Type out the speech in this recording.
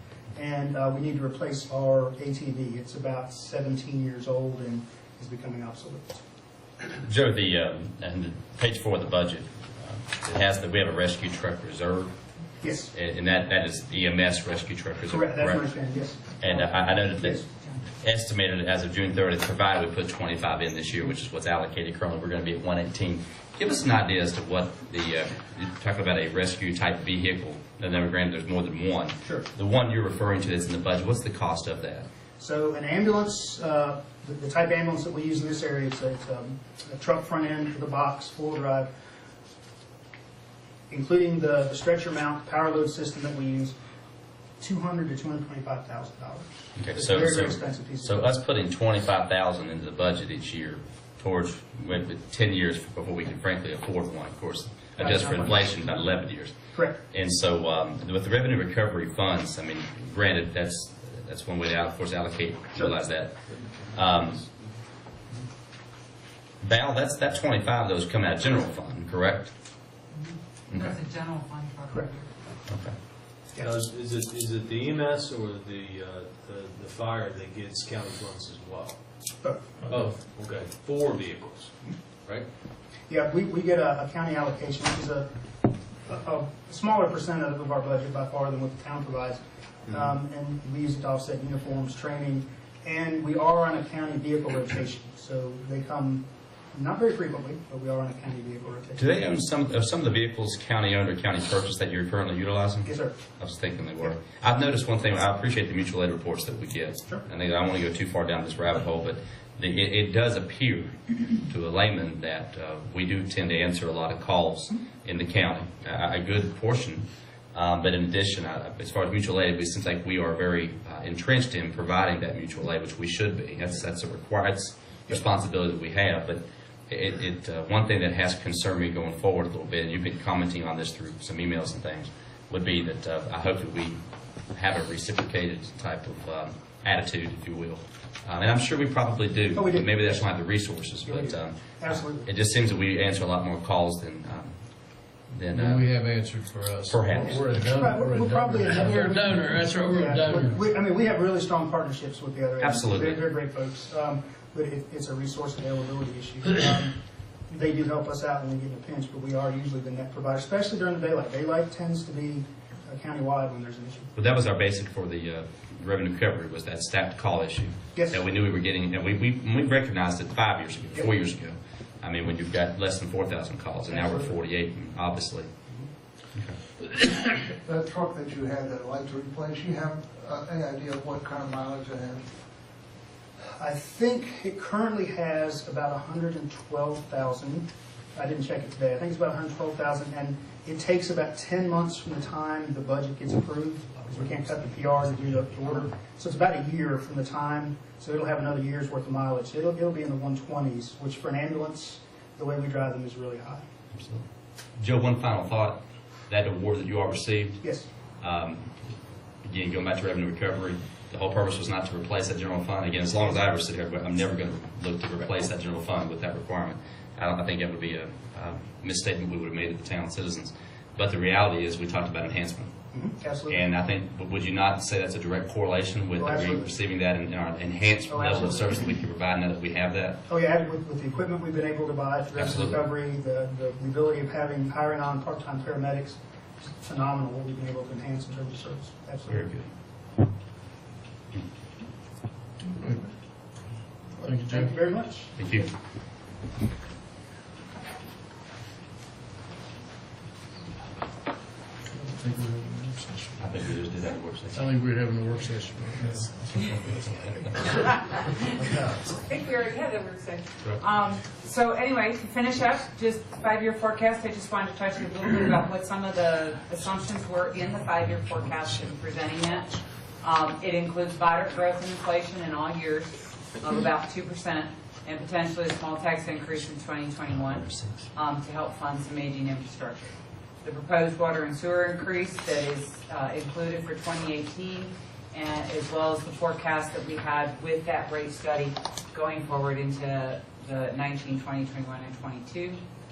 And uh, we need to replace our ATV. It's about seventeen years old and is becoming obsolete. Joe, the, um, and the page four of the budget, uh, it has that we have a rescue truck reserve, Yes, and and that, that is EMS rescue truck reserve. correct, that's my understanding, yes. And uh, I I know that Yes. they estimated as of June 30th, provided we put 25 in this year, which is what's allocated currently, we're going to be at 118. Give us an idea as to what the, uh, you talk about a rescue-type vehicle, and then granted, there's more than one. Sure. The one you're referring to that's in the budget, what's the cost of that? So an ambulance, uh, the the type ambulance that we use in this area, it's a it's, um, a truck front end with a box, full drive, including the the stretcher mount, power load system that we use, $200,000 to $225,000. Okay, It's so- a very, so- very expensive piece So of equipment. us putting 25,000 into the budget each year towards, wait, but 10 years before we can frankly afford one, of course, adjust for inflation, about 11 years. Correct. And so um, with the revenue recovery funds, I mean, granted, that's, that's one way to, of course, allocate, realize that. Um, Val, that's, that 25, those come out of general fund, correct? Okay. That's a general fund program. Correct. Okay. Yeah. Now, is is it, is it the EMS or the, uh, the, the fire that gets county funds as well? But, Both. Okay, four vehicles, right? Yeah, we, we get a a county allocation, which is a, a a smaller percent of of our budget by far than what the town provides. Mm-hmm. Um, And we use it to offset uniforms, training, and we are on a county vehicle rotation. So they come, not very frequently, but we are on a county vehicle Do rotation. they own some, are some of the vehicles county-owned or county purchased that you're currently utilizing? Yes, sir. I was thinking they were. I've noticed one thing, I appreciate the mutual aid reports that we get. Sure. And I don't want to go too far down this rabbit hole, but the, it, it does appear to a layman that, uh, we do tend to answer a lot of calls in the county, a, a good portion. Um, but in addition, I, as far as mutual aid, it seems like we are very uh, entrenched in providing that mutual aid, which we should be. That's, that's a required responsibility that we have, but it, it, uh, one thing that has concerned me going forward a little bit, and you've been commenting on this through some emails and things, would be that uh, I hope that we have a reciprocated type of um, attitude, if you will. Um, And I'm sure we probably do. Oh, we do. Maybe that's not the resources, Yeah, we but do. um, Absolutely. it just seems that we answer a lot more calls than, um, than, Then we uh, have answered for us. Perhaps. We're a Right, donor. we're- we're a we're probably donor. a- We're a donor, that's right, we're a Yeah, donor. we- I mean, we have really strong partnerships with the other. agencies. Absolutely. They're, they're great folks, um, but it, it's a resource availability issue. Um, They do help us out when we get in a pinch, but we are usually the net provider, especially during the daylight. Daylight tends to be uh, countywide when there's an issue. but that was our basic for the uh, revenue recovery, was that staffed call issue. Yes. That we knew we were getting, and we, we we recognized it five years ago, Yep. four years ago. I mean, when you've got less than 4,000 calls, and now we're Absolutely. 48, obviously. That truck that you had that light to replace, you have uh, any idea of what kind of mileage it has? I think it currently has about 112,000. I didn't check it today. I think it's about 112,000, and it takes about 10 months from the time the budget gets approved, because we can't cut the PRs and do the the order. So it's about a year from the time, so it'll have another year's worth of mileage. It'll, it'll be in the 120s, which for an ambulance, the way we drive them is really high. Absolutely. Joe, one final thought. That award that you all received, Yes, um, again, going back to revenue recovery, the whole purpose was not to replace that general fund. Again, as long as I ever sit here, I'm never going to look to replace that general fund with that requirement. I don't, I think that would be a um, misstatement we would have made to the town citizens. But the reality is, we talked about enhancement. Mhm, absolutely. And I think, but would you not say that's a direct correlation with Oh, that we absolutely. receiving that in in our enhanced Oh, level of absolutely. service that we can provide now that we have that? Oh, yeah, with, with the equipment we've been able to buy, through the Absolutely. recovery, the, the the ability of having, hiring on part-time paramedics, phenomenal, what we've been able to enhance in terms of service, Very absolutely. good. Thank you, Joe. Thank you very much. Thank you. I think we're having a work session. I think we just did that work session. I think we're having a work session. I think we already had that work session. Um, So anyway, to finish up, just five-year forecast, I just wanted to touch a little bit about what some of the assumptions were in the five-year forecast and presenting it. Um, It includes moderate growth in inflation in all years of about 2% and potentially a small tax increase in 2021 um, to help fund some aging infrastructure. the proposed water and sewer increase that is uh, included for 2018, and as well as the forecast that we had with that rate study going forward into the 19, 20, 21, and 22.